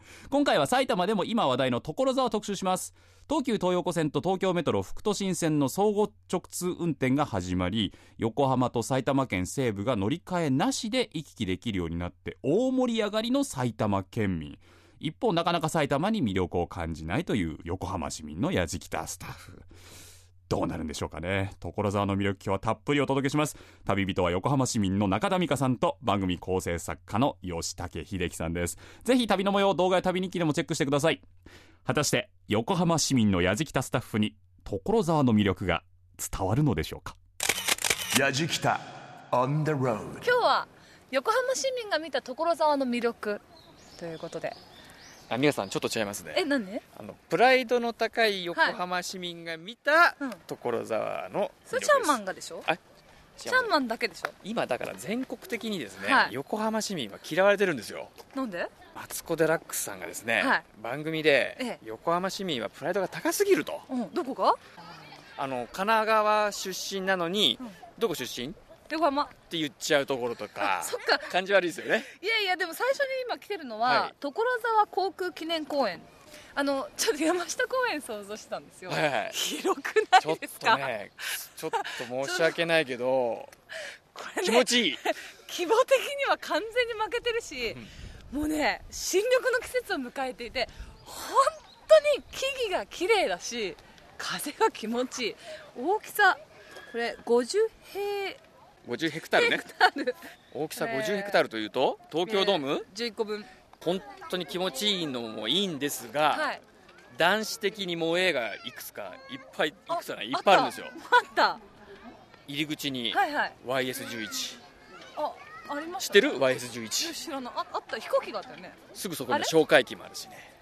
今回は埼玉でも今話題の所沢を特集します東急東横線と東京メトロ副都心線の相互直通運転が始まり横浜と埼玉県西部が乗り換えなしで行き来できるようになって大盛り上がりの埼玉県民一方なかなか埼玉に魅力を感じないという横浜市民のやじきたスタッフどうなるんでしょうかね所沢の魅力今日はたっぷりお届けします旅人は横浜市民の中田美香さんと番組構成作家の吉武秀樹さんですぜひ旅の模様を動画や旅日記でもチェックしてください果たして横浜市民のやじきたスタッフに所沢の魅力が伝わるのでしょうかヤジキタ On the road 今日は横浜市民が見た所沢の魅力ということであ皆さんちょっと違いますねえなんであのプライドの高い横浜市民が見たうん所沢のそれ魅力でチすャンマンがでしょあチャンマンだけでしょ今だから全国的にですね、はい横浜市民は嫌われてるんですよなんでマツコ・デラックスさんがですね、はい番組えでえ横浜市民はプライドが高すぎるとうんどこがあの神奈川出身なのに、うんどこ出身っ横浜て言っちゃうところとかあそっか感じ悪いですよねいやいやでも最初に今来てるのは、はい所沢航空記念公園あのちょっと山下公園想像してたんですよ、はいはい 広くなちょっいですかとねちょっと申し訳ないけどこ れね気持ちいい規模的には完全に負けてるし、もうね新緑の季節を迎えていて本当に木々が綺麗だし風が気持ちいい大きさこれ50 50ヘクタールね平ある大きさこれ50ヘクタールというと東京ドーム、 11個分本当に気持ちいいのもいいんですが、はい男子的に萌えがいくつかいっぱいいくつかないいっあぱいあるんですよあっ入り口にたはいはい YS11 あありまし知ったてるいや YS11 知らないああった飛行機があったよねすぐそこあにれ哨戒機もあるしね